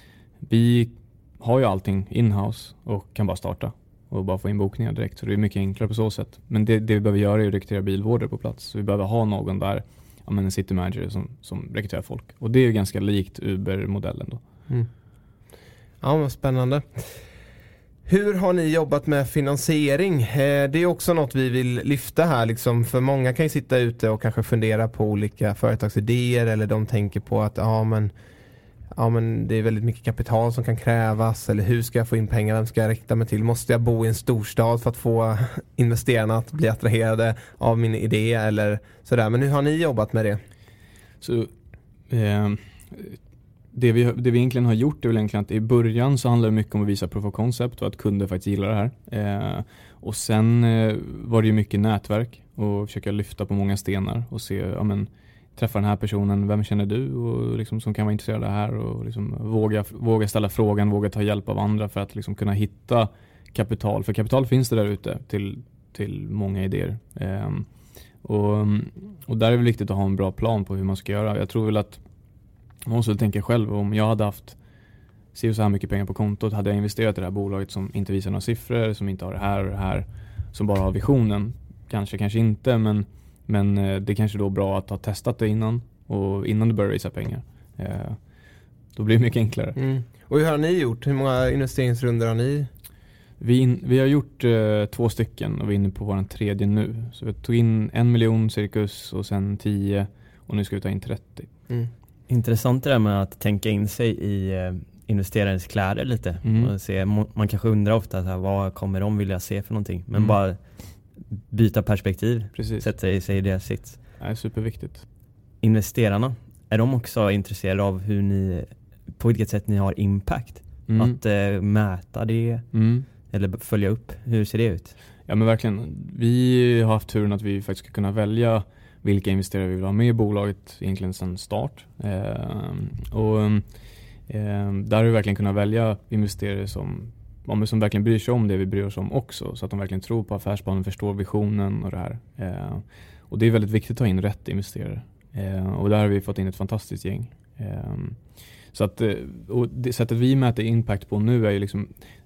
vi har ju allting in-house och kan bara starta och bara få in bokningar direkt. Så det är mycket enklare på så sätt. Men det, det vi behöver göra är att rekrytera bilvårdare på plats. Så vi behöver ha någon där ja, men en city manager som, som rekryterar folk. Och det är ju ganska likt Uber-modellen då. Mm. Ja, vad spännande. Hur har ni jobbat med finansiering? Eh, det är också något vi vill lyfta här. Liksom, för många kan ju sitta ute och kanske fundera på olika företagsidéer eller de tänker på att ja, men ja, men det är väldigt mycket kapital som kan krävas eller hur ska jag få in pengar, vem ska jag rikta mig till? Måste jag bo i en storstad för att få investerarna att bli attraherade av min idé eller sådär. Men hur har ni jobbat med det? Så, eh, det, vi, det vi egentligen har gjort är väl egentligen att i början så handlar det mycket om att visa proof of concept och att kunder faktiskt gillar det här. Eh, och sen eh, var det ju mycket nätverk och försöka lyfta på många stenar och se, ja men träffa den här personen, vem känner du och liksom, som kan vara intresserad av det här och liksom våga, våga ställa frågan, våga ta hjälp av andra för att liksom kunna hitta kapital. För kapital finns det där ute till, till många idéer. Um, och, och där är det viktigt att ha en bra plan på hur man ska göra. Jag tror väl att man måste tänka själv om jag hade haft se så här mycket pengar på kontot, hade jag investerat i det här bolaget som inte visar några siffror, som inte har det här och det här, som bara har visionen. Kanske, kanske inte, men men eh, det är kanske då bra att ha testat det innan och innan du börjar visa pengar. Eh, då blir det mycket enklare. Mm. Och hur har ni gjort? Hur många investeringsrunder har ni? Vi, in, vi har gjort eh, två stycken och vi är inne på vår tredje nu. Så vi tog in en miljon cirkus och sen tio och nu ska vi ta in 30. Mm. Intressant det där med att tänka in sig i eh, investerarens kläder lite. Mm. Och se, man kanske undrar ofta så här, vad kommer de vilja se för någonting. Men mm. bara byta perspektiv, Precis. sätta sig i deras sits. Det är superviktigt. Investerarna, är de också intresserade av hur ni, på vilket sätt ni har impact? Mm. Att äh, mäta det mm. eller följa upp, hur ser det ut? Ja men verkligen, vi har haft turen att vi faktiskt ska kunna välja vilka investerare vi vill ha med i bolaget egentligen sedan start. Eh, och eh, Där har vi verkligen kunnat välja investerare som ja, som verkligen bryr sig om det vi bryr oss om också. Så att de verkligen tror på affärsplanen, förstår visionen och det här. Eh, och det är väldigt viktigt att ta in rätt investerare. Eh, och där har vi fått in ett fantastiskt gäng. Eh, så att, eh, och det sättet vi mäter impact på nu är ju liksom